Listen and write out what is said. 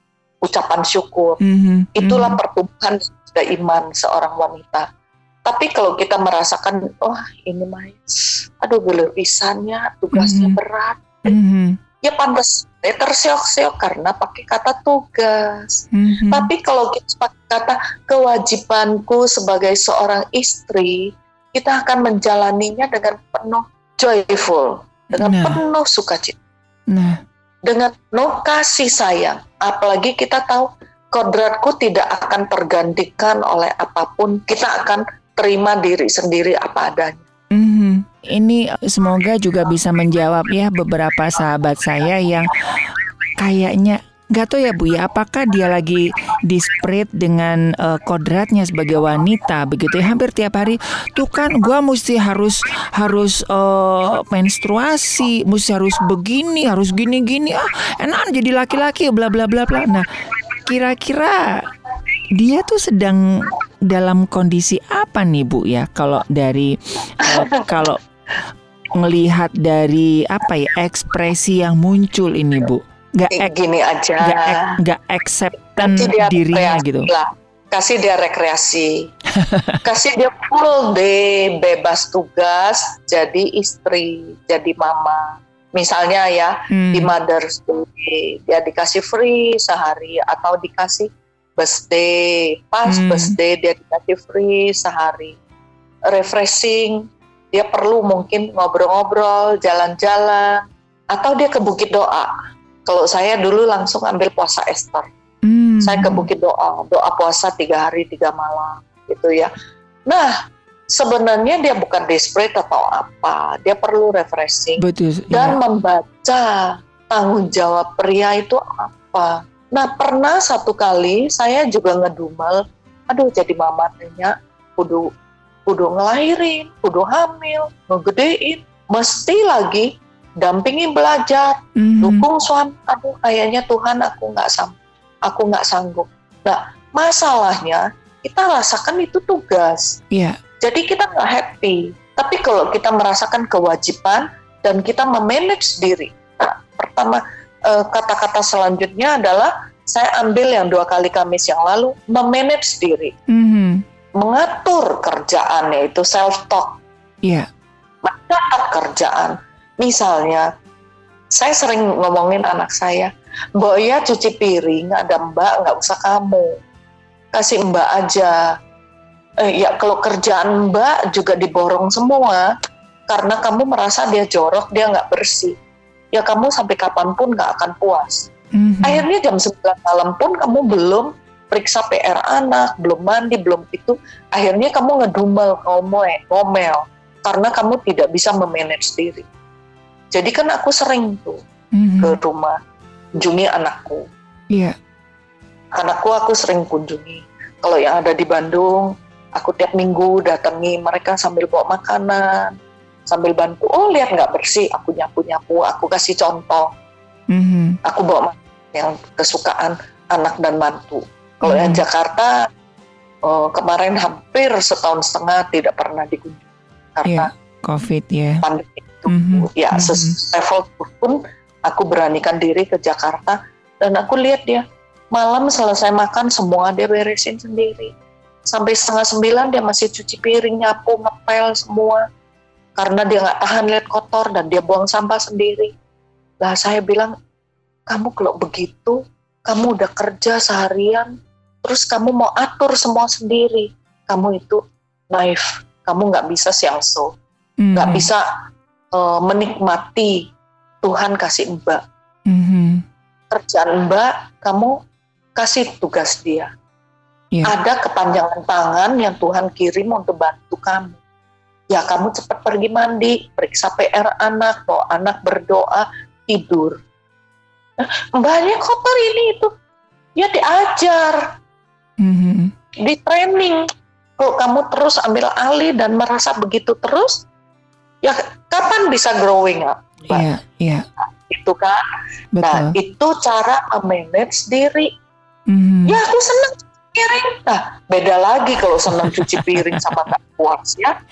ucapan syukur. Mhm, Itulah mhm. pertumbuhan dan iman seorang wanita. Tapi kalau kita merasakan, wah ini mah, aduh pisannya, tugasnya Mhm. berat, Mhm, ya pantas ya terseok-seok karena pakai kata tugas. mhm. Tapi kalau kita pakai kata kewajibanku sebagai seorang istri, kita akan menjalaninya dengan penuh joyful, dengan Nah. penuh sukacita, Nah, dengan penuh kasih sayang. Apalagi kita tahu kodratku tidak akan tergantikan oleh apa pun. Kita akan terima diri sendiri apa adanya. Ini semoga juga bisa menjawab ya beberapa sahabat saya yang kayaknya nggak tahu ya Bu ya apakah dia lagi dispread dengan eh, kodratnya sebagai wanita begitu ya? Hampir tiap hari. Tuh kan gua mesti harus harus eh, menstruasi mesti harus begini harus gini gini ah enak jadi laki-laki bla bla bla bla. Nah kira-kira dia tuh sedang dalam kondisi apa nih Bu ya? Kalau dari eh, kalau ngelihat dari apa ya ekspresi yang muncul ini Bu nggak ek- Gini aja. nggak ek- nggak acceptan Kasih dia dirinya gitu lah. Kasih dia rekreasi. Kasih dia full day bebas tugas jadi istri, jadi mama. Misalnya ya Hmm, di Mother's Day dia dikasih free sehari atau dikasih birthday pas Hmm. birthday dia dikasih free sehari refreshing dia perlu mungkin ngobrol-ngobrol jalan-jalan atau dia ke Bukit Doa kalau saya dulu langsung ambil puasa Esther hmm, saya ke Bukit Doa doa puasa tiga hari tiga malam gitu ya nah sebenarnya dia bukan desperate atau apa dia perlu refreshing betul dan ya. membaca tanggung jawab pria itu apa. Nah pernah satu kali saya juga ngedumel, aduh jadi mamanya kudu kudu ngelahirin, kudu hamil, ngegedein, mesti lagi dampingi belajar, Mhm, dukung suami. Aduh kayaknya Tuhan aku nggak sanggup, aku nggak sanggup. Nah masalahnya kita rasakan itu tugas, Iya. jadi kita nggak happy. Tapi kalau kita merasakan kewajiban dan kita memanage diri. Nah, pertama eh, kata-kata selanjutnya adalah saya ambil yang dua kali Kamis yang lalu memanage diri, mhm, mengatur kerjaan yaitu self talk, Iya. mencatat kerjaan. Misalnya saya sering ngomongin anak saya, Mbak ya cuci piring, ada mbak nggak usah kamu, kasih mbak aja. Eh, ya kalau kerjaan mbak juga diborong semua, karena kamu merasa dia jorok, dia nggak bersih. Ya kamu sampai kapan pun nggak akan puas. Mm-hmm. Akhirnya jam 9 malam pun kamu belum periksa PR anak, belum mandi, belum itu. Akhirnya kamu ngedumel, ngomel, ngomel karena kamu tidak bisa memanage diri. Jadi kan aku sering tuh mm-hmm. ke rumah kunjungi anakku. Iya. Yeah. Anakku aku sering kunjungi. Kalau yang ada di Bandung, aku tiap minggu datangi mereka sambil bawa makanan, sambil bantu. Oh lihat nggak bersih, aku nyapu nyapu, aku kasih contoh. Mm-hmm. Aku bawa yang kesukaan anak dan mantu. Kalau mm-hmm. yang Jakarta oh, kemarin hampir setahun setengah tidak pernah dikunjungi karena yeah, COVID ya. Pandemi itu mm-hmm. ya mm-hmm. level pun aku beranikan diri ke Jakarta dan aku lihat dia malam selesai makan semua dia beresin sendiri sampai setengah sembilan dia masih cuci piring nyapu ngepel semua karena dia nggak tahan lihat kotor dan dia buang sampah sendiri lah saya bilang kamu kalau begitu kamu udah kerja seharian terus kamu mau atur semua sendiri kamu itu naif kamu nggak bisa sialso, nggak mm. bisa uh, menikmati Tuhan kasih mbak. Mm-hmm. Kerjaan mbak, kamu kasih tugas dia. Yeah. Ada kepanjangan tangan yang Tuhan kirim untuk bantu kamu. Ya kamu cepat pergi mandi, periksa PR anak, bawa anak berdoa, tidur. Mbaknya kotor ini itu. Ya diajar, mm-hmm. di training kalau kamu terus ambil alih dan merasa begitu terus, ya kapan bisa growing up? Iya, iya. Nah, itu kan. Betul. Nah, itu cara manage diri. Mm-hmm. Ya aku senang piring. Nah, beda lagi kalau senang cuci piring sama tak puas ya.